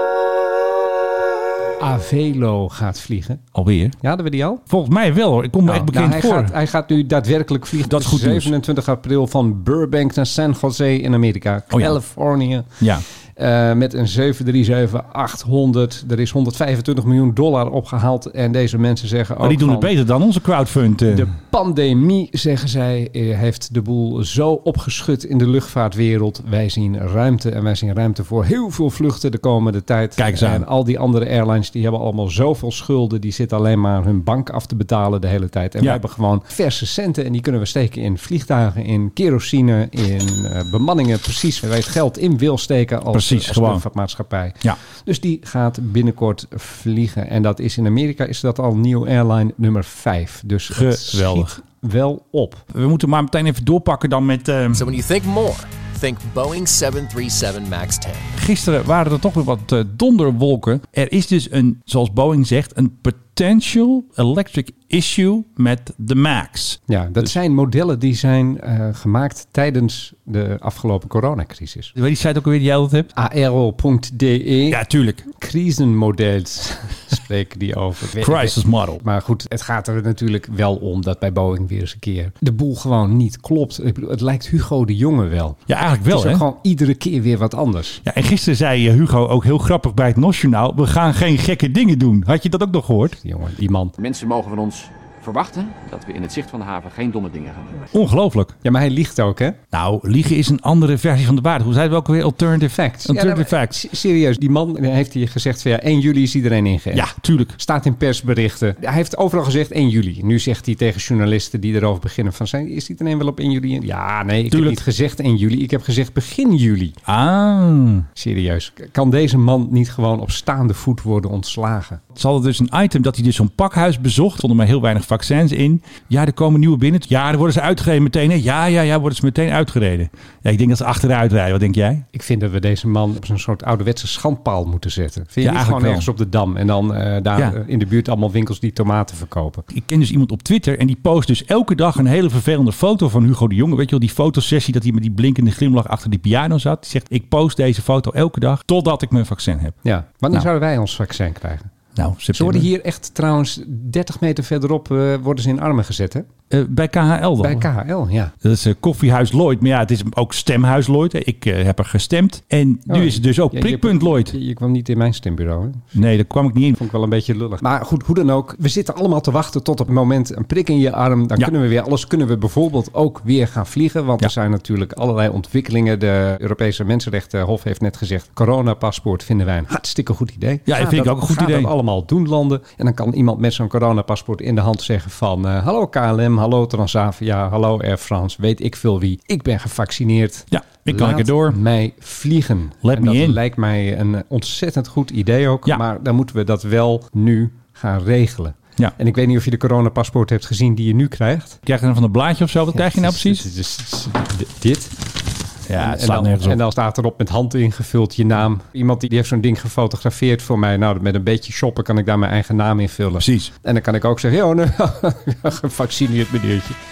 Avelo gaat vliegen. Alweer? Ja, hadden we die al? Volgens mij wel hoor. Ik kom me echt bekend Nou, hij, voor. Gaat, hij gaat nu daadwerkelijk vliegen. Dat is goed nieuws. 27 april van Burbank naar San Jose in Amerika. Oh ja. Californië. Ja. Eh, met een 737-800. Er is 125 miljoen dollar opgehaald. En deze mensen zeggen Maar ook die doen het van, beter dan onze crowdfund. eh. De pandemie, zeggen zij, eh, heeft de boel zo opgeschud in de luchtvaartwereld. Wij zien ruimte en wij zien ruimte voor heel veel vluchten de komende tijd. Kijk eens aan. En al die andere airlines, die hebben allemaal zoveel schulden. Die zitten alleen maar hun bank af te betalen de hele tijd. En Ja. we hebben gewoon verse centen en die kunnen we steken in vliegtuigen, in kerosine, in eh, bemanningen. Precies waar je het geld in wil steken als, eh, Precies, als gewoon. luchtvaartmaatschappij. Ja. Dus die gaat binnenkort vliegen. En dat is in Amerika is dat al nieuw airline nummer 5. Dus het Geweldig. schiet wel op. We moeten maar meteen even doorpakken dan met... eh, So when you think more, think Boeing 737 MAX 10. gisteren waren er toch weer wat eh, donderwolken. Er is dus een, zoals Boeing zegt, een potential electric issue met de MAX. Ja, dat zijn modellen die zijn eh, gemaakt tijdens de afgelopen coronacrisis. Weet je die site ook alweer die jij dat hebt? ARO.de, Ja, tuurlijk. crisenmodels E, spreken die over. Crisis model. Maar goed, het gaat er natuurlijk wel om dat bij Boeing weer eens een keer de boel gewoon niet klopt. Ik bedoel, het lijkt Hugo de Jonge wel. Ja, eigenlijk Het wel is ook hè. gewoon iedere keer weer wat anders. Ja, en gisteren zei eh, Hugo ook heel grappig bij het NOS-journaal... we gaan geen gekke dingen doen. Had je dat ook nog gehoord? Jongen, die man. Mensen mogen van ons verwachten dat we in het zicht van de haven geen domme dingen gaan doen. Ongelooflijk. Ja, maar hij liegt ook, hè? Nou, liegen is een andere versie van de waarheid. Hoe zei het ook weer? Alternative facts. Ja, nou, Alternative facts. s- Serieus, die man eh, heeft hier gezegd van ja, 1 juli is iedereen ingeënt. Ja, tuurlijk. Staat in persberichten. Hij heeft overal gezegd 1 juli. Nu zegt hij tegen journalisten die erover beginnen van... Zijn, is iedereen wel op 1 juli? in? Ja, nee, ik Tuurlijk. heb niet gezegd 1 juli. Ik heb gezegd begin juli. Ah. Serieus, k- kan deze man niet gewoon op staande voet worden ontslagen? Ze hadden dus een item dat hij dus zo'n pakhuis bezocht. Stonden maar heel weinig vaccins in. Ja, er komen nieuwe binnen. Ja, dan worden ze uitgereden meteen. Hè? Ja, ja, ja, worden ze meteen uitgereden. Ja, ik denk dat ze achteruit rijden. Wat denk jij? Ik vind dat we deze man op zo'n soort ouderwetse schandpaal moeten zetten. Vind je Ja, niet eigenlijk gewoon wel. ergens op de Dam en dan eh, daar Ja. eh, in de buurt allemaal winkels die tomaten verkopen? Ik ken dus iemand op Twitter en die post dus elke dag een hele vervelende foto van Hugo de Jonge. Weet je wel, die fotosessie dat hij met die blinkende glimlach achter die piano zat. Die zegt, ik post deze foto elke dag totdat ik mijn vaccin heb. Ja, wanneer Nou. zouden wij ons vaccin krijgen? Nou, Ze worden hier echt trouwens 30 meter verderop eh, worden ze in armen gezet, hè? Eh, bij KHL dan. Bij KHL, ja. Dat is eh, Koffiehuis Lloyd. Maar ja, het is ook Stemhuis Lloyd. Ik eh, heb er gestemd. En nu Oh, is het dus ook ja, Prikpunt je- Lloyd. Je, je kwam niet in mijn stembureau, hè? Nee, daar kwam ik niet in. Vond ik wel een beetje lullig. Maar goed, hoe dan ook. We zitten allemaal te wachten tot op het moment een prik in je arm. Dan Ja. kunnen we weer alles. Kunnen we bijvoorbeeld ook weer gaan vliegen. Want Ja. er zijn natuurlijk allerlei ontwikkelingen. De Europese Mensenrechtenhof heeft net gezegd... coronapaspoort vinden wij een hartstikke goed idee. Ja, Ga dat vind ik ook een goed ga idee. dat allemaal doen landen. En dan kan iemand met zo'n coronapaspoort in de hand zeggen van... eh, hallo KLM, hallo Transavia, hallo Air France, weet ik veel wie. Ik ben gevaccineerd. Ja, ik kan Laat lekker door. mij vliegen. Let en me dat in. lijkt mij een ontzettend goed idee ook. Ja. Maar dan moeten we dat wel nu gaan regelen. Ja. En ik weet niet of je de coronapaspoort hebt gezien die je nu krijgt. Krijg je dan van een blaadje of zo? Wat krijg je nou precies? dit. Ja, het en, slaat dan, nergens en op. dan staat erop met hand ingevuld je naam. Iemand die, die heeft zo'n ding gefotografeerd voor mij. Nou, met een beetje shoppen kan ik daar mijn eigen naam invullen. Precies. En dan kan ik ook zeggen, joh, nou, gevaccineerd meneertje.